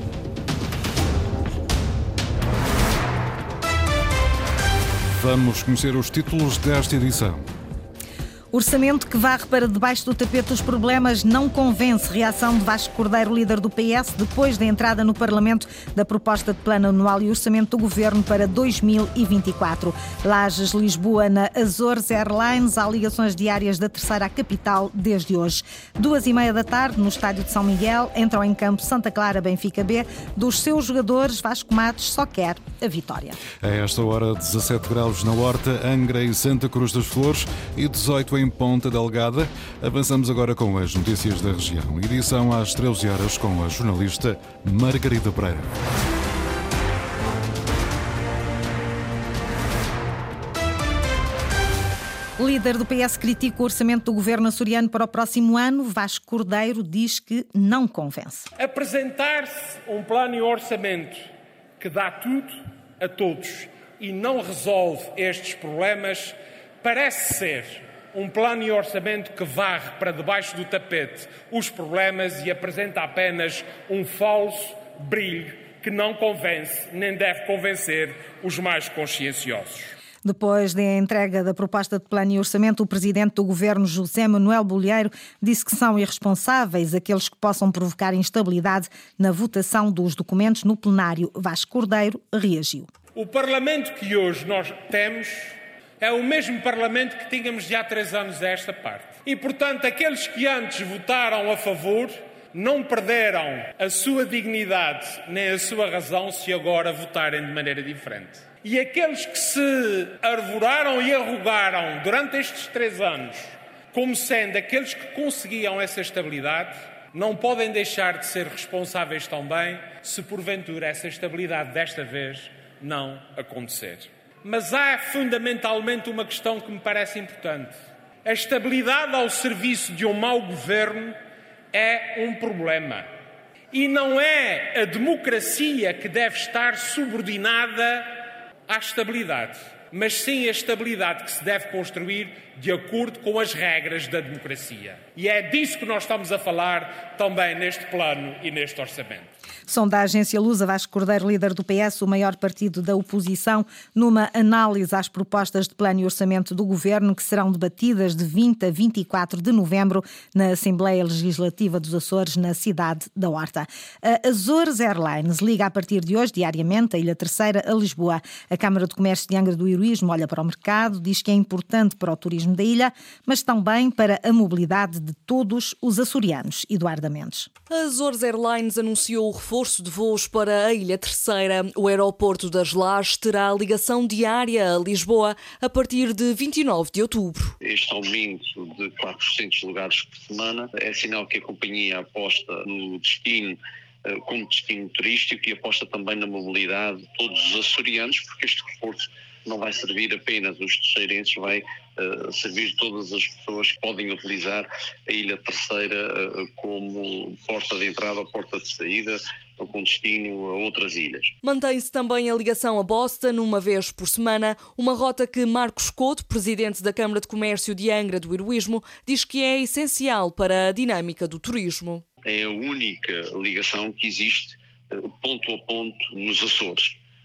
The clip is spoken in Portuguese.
Vamos conhecer os títulos desta edição. Orçamento que varre para debaixo do tapete os problemas não convence. Reação de Vasco Cordeiro, líder do PS, depois da entrada no Parlamento da proposta de plano anual e orçamento do governo para 2024. Lages, Lisboa, na Azores Airlines, há ligações diárias da terceira à capital desde hoje. Duas e meia da tarde, no estádio de São Miguel, entram em campo Santa Clara Benfica B. Dos seus jogadores, Vasco Matos só quer a vitória. A esta hora, 17 graus na Horta, Angra e Santa Cruz das Flores e 18 em em Ponta Delgada. Avançamos agora com as notícias da região. Edição às 13 horas com a jornalista Margarida Pereira. O líder do PS critica o orçamento do governo açoriano para o próximo ano. Vasco Cordeiro diz que não convence. Apresentar-se um plano e orçamento que dá tudo a todos e não resolve estes problemas parece ser um plano e orçamento que varre para debaixo do tapete os problemas e apresenta apenas um falso brilho que não convence nem deve convencer os mais conscienciosos. Depois da entrega da proposta de plano e orçamento, o presidente do governo, José Manuel Bolheiro, disse que são irresponsáveis aqueles que possam provocar instabilidade na votação dos documentos no plenário. Vasco Cordeiro reagiu. O Parlamento que hoje nós temos é o mesmo Parlamento que tínhamos já há três anos a esta parte. E, portanto, aqueles que antes votaram a favor não perderam a sua dignidade nem a sua razão se agora votarem de maneira diferente. E aqueles que se arvoraram e arrogaram durante estes três anos como sendo aqueles que conseguiam essa estabilidade, não podem deixar de ser responsáveis também se porventura essa estabilidade desta vez não acontecer. Mas há fundamentalmente uma questão que me parece importante. A estabilidade ao serviço de um mau governo é um problema. E não é a democracia que deve estar subordinada à estabilidade, mas sim a estabilidade que se deve construir de acordo com as regras da democracia. E é disso que nós estamos a falar também neste plano e neste orçamento. Som da agência Lusa, Vasco Cordeiro, líder do PS, o maior partido da oposição, numa análise às propostas de plano e orçamento do governo que serão debatidas de 20 a 24 de novembro na Assembleia Legislativa dos Açores, na cidade da Horta. A Azores Airlines liga a partir de hoje, diariamente, a Ilha Terceira a Lisboa. A Câmara de Comércio de Angra do Heroísmo olha para o mercado, diz que é importante para o turismo da ilha, mas também para a mobilidade de todos os açorianos. Eduardo Mendes. A Azores Airlines anunciou o reforço de voos para a Ilha Terceira. O aeroporto das Lajes terá ligação diária a Lisboa a partir de 29 de outubro. Este aumento de 400 lugares por semana é sinal que a companhia aposta no destino eh, como destino turístico e aposta também na mobilidade de todos os açorianos, porque este reforço não vai servir apenas os terceirenses, vai uh, servir todas as pessoas que podem utilizar a Ilha Terceira uh, como porta de entrada ou porta de saída ou com destino a outras ilhas. Mantém-se também a ligação a Boston, uma vez por semana, uma rota que Marcos Couto, presidente da Câmara de Comércio de Angra do Heroísmo, diz que é essencial para a dinâmica do turismo. É a única ligação que existe ponto a ponto nos Açores